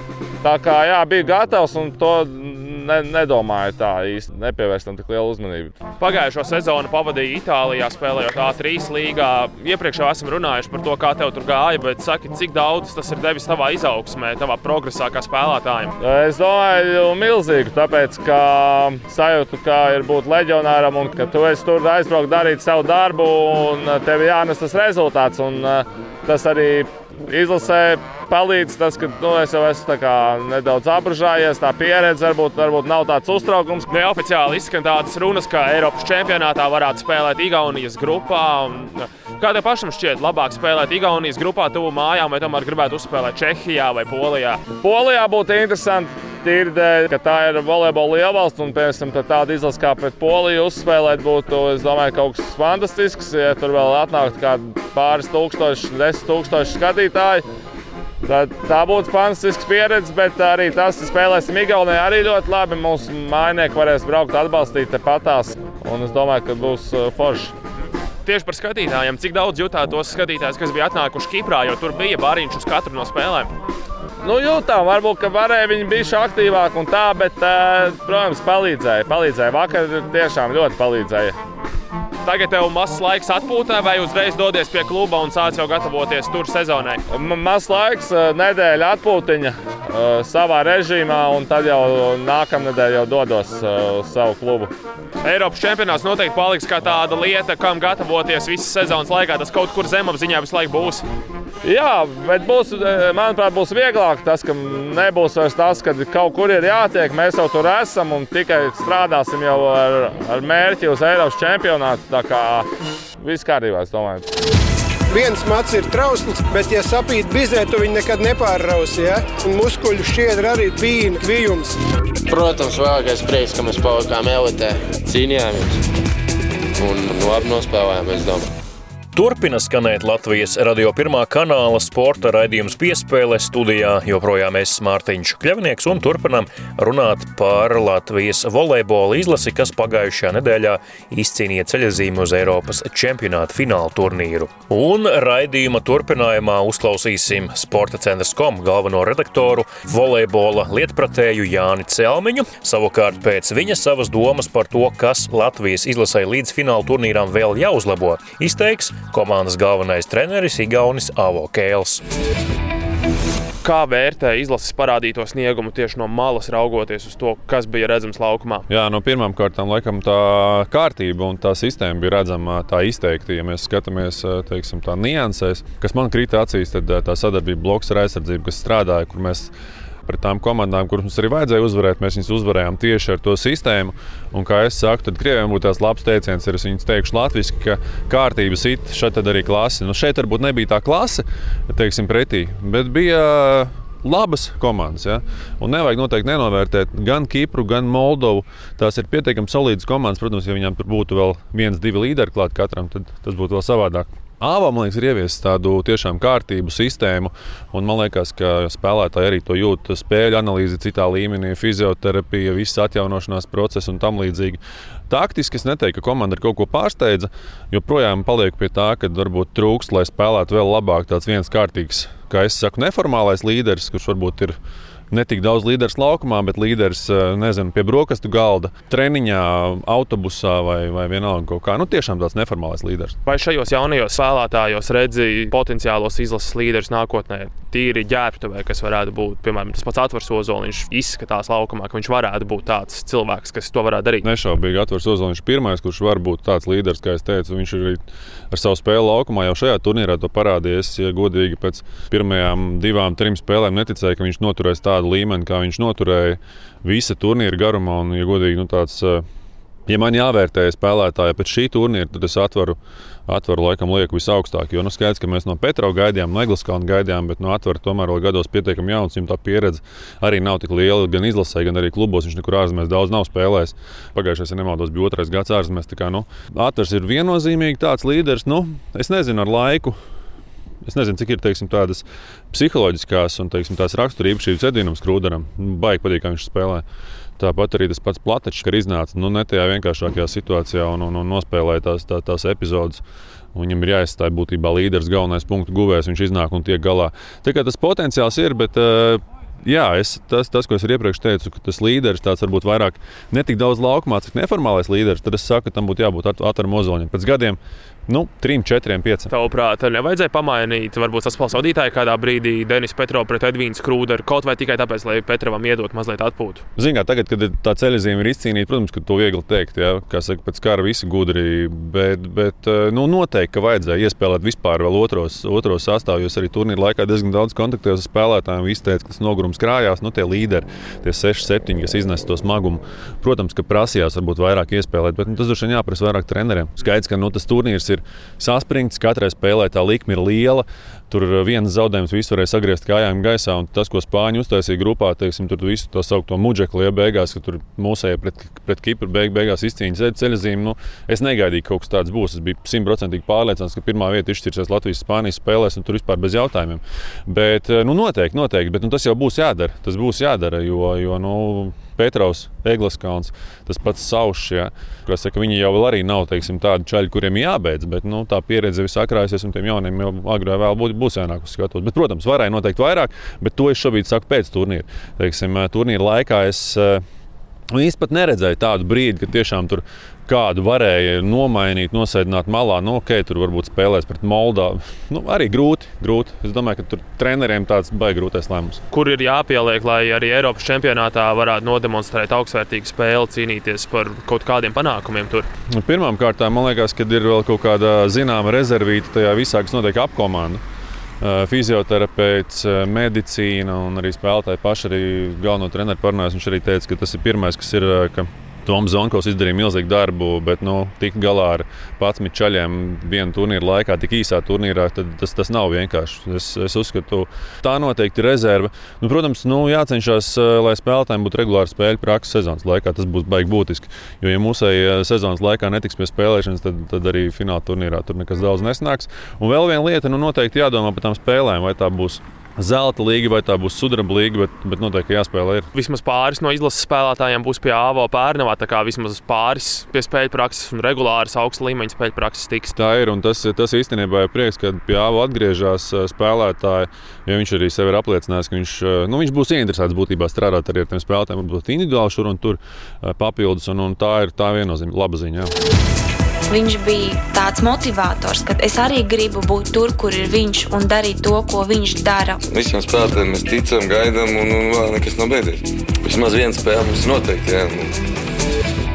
Tā kā jā, bija gatavs un to ne, nedomāju tā īsti, nepievērst tam tik lielu uzmanību. Pagājušo sezonu pavadīju Itālijā, spēlējot A3 līgā. Iepriekš jau esam runājuši par to, kā tev tur gāja, bet saki, cik daudz tas ir devis tavā izaugsmē, tavā progresā kā spēlētājam? Es domāju, milzīgu, tāpēc, ka sajūtu, ka ir būt leģionāram un ka tu esi tur aizbraukt darīt savu darbu un tev jānes tas rezultāts. Un, tas arī izlasē palīdz tas, ka nu, es jau esmu nedaudz apgrūžājies. Tā pieredze varbūt, varbūt nav tāds uztraukums. Neoficiāli izskan tādas runas, ka Eiropas čempionātā varētu spēlēt Igaunijas grupā. Kā tev pašam šķiet, labāk spēlēt Igaunijas grupā, tuvu mājām, vai tomēr gribētu uzspēlēt Čehijā vai Polijā? Polijā būtu interesanti. Tīri dēļ, ka tā ir volejbola lielvalsts, un piemēram, tāda izlase kā pret Poliju uzspēlēt būtu, es domāju, kaut kas fantastisks. Ja tur vēl atnāktu kādi pāris tūkstoši, desmit tūkstoši skatītāji, Tad tā būtu fantastisks pieredze, bet arī tas, ka spēlēsim Igaunijā, arī ļoti labi. Mūsu mājnieki varēs braukt, atbalstīt tepatās. Un es domāju, ka būs uh, forši. Tieši par skatītājiem, cik daudz jutāt tos skatītājus, kas bija atnākuši Kiprā, jo tur bija bariņš uz katru no spēlēm. Nu, jūtām, varbūt, ka varēja viņi būt aktīvāki un tā, bet, uh, protams, palīdzēja. palīdzēja. Vakar tiešām ļoti palīdzēja. Tagad tev mazs laiks atpūtai, vai uzreiz dodies pie kluba un sāc jau gatavoties tur sezonai? Mazs laiks, nedēļa atpūtiņa eh, savā režīmā, un tad jau nākamā nedēļa jau dodos eh, uz savu klubu. Eiropas čempionāts noteikti paliks kā tāda lieta, kam gatavoties visas sezonas laikā. Tas kaut kur zemapziņā visu laiku būs. Jā, bet būs, manuprāt, būs vieglāk tas, ka nebūs vairs tas, ka kaut kur ir jātiek. Mēs jau tur esam un tikai strādāsim jau ar, ar mērķi uz Eiropas čempionātu. Tā kā viss kārtībā, es domāju. Viens mats ir trausls, bet, ja sapīt bizē, tu viņu nekad nepārrausi. Ja? Un muskuļu šķiedra arī bija kvijums. Protams, vēlākais prieks, ka mēs palikām elitē, cīnījāmies un labi nospēlējām, es domāju. Turpina skanēt Latvijas radio pirmā kanāla sporta raidījums piespēle studijā. Joprojām es Mārtiņš Kļavnieks un turpinam runāt par Latvijas volejbola izlasi, kas pagājušajā nedēļā izcīnīja ceļazīmu uz Eiropas čempionāta fināla turnīru. Un raidījuma turpinājumā uzklausīsim Sporta centrs kom galveno redaktoru volejbola lietpratēju Jāni Celmiņu. Savukārt pēc viņa savas domas par to, kas Latvijas izlasē līdz fināla turnīram vēl jāuzlabo, izteiks komandas galvenais treneris Igaunis Avo Kēls. Kā vērtē izlases parādīto sniegumu tieši no malas, raugoties uz to, kas bija redzams laukumā? Jā, no pirmām kārtām, laikam, tā kārtība un tā sistēma bija redzama tā izteikti. Ja mēs skatāmies teiksim, tā niansēs, kas man krīt acīs, tad tā sadarbība bloks ar aizsardzību, kas strādāja, kur mēs pret tām komandām, kuras mums arī vajadzēja uzvarēt. Mēs viņus uzvarējām tieši ar to sistēmu. Un, kā es saku, tad Krievijam būtu tās labs teiciens, ir es viņus teikšu latviešu, ka kārtība sit, šeit arī klase. Nu, šeit varbūt nebija tā klase, teiksim, pretī, bet bija labas komandas. Ja? Un nevajag noteikti nenovērtēt gan Kipru, gan Moldovu. Tās ir pietiekami solīdas komandas. Protams, ja viņām tur būtu vēl viens, divi līderi klāt katram, tad tas būtu vēl savādāk. Āvā, man liekas, ir ieviesis tādu tiešām kārtību sistēmu, un man liekas, ka spēlētāji arī to jūt. Spēļu analīze citā līmenī, fizioterapija, visas atjaunošanās procesi un tam līdzīgi. Taktiski es neteiktu, ka komanda ir kaut ko pārsteidza. Joprojām paliek pie tā, ka varbūt trūkst, lai spēlētu vēl labāk tāds viens kārtīgs, kā es saku, neformālais līderis, kurš varbūt ir ne tik daudz līderis laukumā, bet līderis nezinu, pie brokastu galda, treniņā, autobusā vai, vai vienalga kaut kā. Nu, tiešām tāds neformāls līderis. Vai šajos jaunajos spēlētājos redzēja potenciālos izlases līderus nākotnē? Tīri ģērbtuvē, kas varētu būt, piemēram, tas pats Atvars Ozoliņš izskatās laukumā, ka viņš varētu būt tāds cilvēks, kas to varētu darīt. Nešaubīgi Atvars Ozoliņš ir pirmais, kurš var būt tāds līderis, kā es teicu. Viņš ir ar savu spēli laukumā jau šajā turnīrā to parādījies. Ja godīgi pēc pirmajām divām, trim spēlēm neticēja, ka viņš noturēs tādu līmeni, kā viņš noturēja visa turnīra garumā. Un, ja godīgi, nu, tāds, ja man jāvērtē spēlētāji pēc šī turnīra, tad es atveru, atveru laikam lieku visaugstāk. Jo nu, skaidrs, ka mēs no Petra gaidījām, no Egliskalna gaidījām, bet no atveru tomēr vēl gados pietiekami jauns. Viņam tā pieredze arī nav tik liela gan izlasē, gan arī klubos. Viņš nekur ārzemēs daudz nav spēlējis. Pagājušais, ja nemaldos, bija otrais gads ārzemēs. Kā, nu, Atvers ir viennozīmīgi tāds līderis. Nu, es nezinu, ar laiku Es nezinu, cik ir teiksim, tādas psiholoģiskās un teiksim, raksturības šīs Edīnam Skrūderam. Baigi patīk, kā viņš spēlē. Tāpat arī tas pats Platačs, kad iznāca nu, ne tajā vienkāršākajā situācijā un, un, un nospēlēja tās, tā, tās epizodes. Viņam ir jāizstāj būtībā līderis, galvenais punktu guvējs. Viņš iznāk un tiek galā. Tā kā tas potenciāls ir, bet uh, Jā, es, tas, tas, ko es iepriekš teicu, ka tas līderis tāds varbūt vairāk ne tik daudz laukumā, cik neformālais līderis, tad es saku, ka tam būtu jābūt Atvaram Ozoliņam. Pēc gadiem Nu, 3, 4, 5. Tavuprāt, nevajadzēja pamainīt, varbūt saspēles vadītāju kādā brīdī Denis Petro pret Edvīnu Skrūderu, kaut vai tikai tāpēc, lai Petrovam iedot mazliet atpūtu. Zinām, tagad, kad tā ceļzīme ir izcīnīta, protams, ka to viegli teikt, ja, kā saka, pēc kara visi gudri, bet, bet nu, noteikti, ka vajadzēja iespēlēt vispār vēl otros, otros sastāvos. Arī turnīra laikā diezgan daudz kontaktēju ar spēlētājiem. Visi teica, ka tas nogurums krājās, nu, tie līderi, tie 6, 7, kas iznesa to smagumu. Protams, ka prasījās varbūt vairāk iespēlēt, bet nu, tas droši vien jāprasa vairāk treneriem. Skaidrs, ka nu, tas turnīrs ir saspringts, katrai spēlē tā likme ir liela. Tur viens zaudējums visu varēja sagriezt kājām gaisā, un tas, ko Spāņi uztaisīja grupā, teiksim, tur visu to saukto muģekli, ja beigās, ka tur mūsēji pret, pret Kipru beig, beigās izcīņas ceļzīme. Nu, es negaidīju, ka kaut kas tāds būs. Es biju simtprocentīgi pārliecināts, ka pirmā vieta izšķirsies Latvijas-Spānijas spēlēs, un tur vispār bez jautājumiem. Bet, nu, noteikti, noteikti, bet nu, tas jau būs jādara. Tas būs jādara, jo, jo nu, Petrovs, Egliskalns, tas pats Saušs. Ja, saka, viņi jau arī nav teiksim, tādi čaļi, kuriem jābeidz, bet nu, tā pieredze ir sakrājusies, un tiem jauniem jau agrāk vai vēlāk būs jānāk uz skatuves. Bet, protams, varēja noteikti vairāk, bet to es šobrīd saku pēc turnīra. Teiksim, turnīra laikā es īstenībā pat neredzēju tādu brīdi, kad tiešām tur kādu varēja nomainīt, nosēdināt malā. Nu, ok, tur varbūt spēlēs pret Moldavu. Nu, arī grūti, grūti. Es domāju, ka tur treneriem tāds baigs grūtais lēmums. Kur ir jāpieliek, lai arī Eiropas čempionātā varētu nodemonstrēt augstvērtīgu spēli, cīnīties par kaut kādiem panākumiem tur? Nu, Pirmkārt, man liekas, ka ir vēl kaut kāda zināma rezervīta tajā visā, kas notiek ap komandu fizioterapeits, medicīna un arī spēlētāji paši arī galveno treneru parunājās. Viņš arī teica, ka tas ir pirmais, kas ir. Ka Toms Zonkovs izdarīja milzīgu darbu, bet nu, tika galā ar 11 čaļiem vienu turnīru laikā, tik īsā turnīrā. Tas, tas nav vienkārši. Es, es uzskatu, tā noteikti ir rezerve. Nu, protams, nu, jācenšas, lai spēlētājiem būtu regulāra spēļu praksa sezonas laikā. Tas būs baigi būtiski. Jo, ja mūsēji sezonas laikā netiks pie spēlēšanas, tad, tad arī fināla turnīrā tur nekas daudz nesnāks. Un vēl viena lieta, nu, noteikti jādomā par tām spēlēm, vai tā būs zelta līga vai tā būs sudraba līga, bet, bet noteikti jāspēlē. Ir. Vismaz pāris no izlases spēlētājiem būs pie AVO pērnavā, tā kā vismaz pāris pie spēļu prakses un regulāras augsta līmeņa spēļu prakses tiks. Tā ir, un tas, tas īstenībā ir prieks, ka pie AVO atgriežas spēlētāji, jo viņš arī sev ir apliecinājis, ka viņš, nu, viņš būs ieinteresēts būtībā strādāt arī ar tiem spēlētājiem, varbūt individuāli šur un tur papildus, un, un tā ir tā viennozīmīga laba ziņa. Jā. Viņš bija tāds motivators, ka es arī gribu būt tur, kur ir viņš un darīt to, ko viņš dara. Visiem spēlētājiem mēs ticam, gaidām, un, un vēl nekas nav beidzies. Vismaz viena spēle mums noteikti. Jā.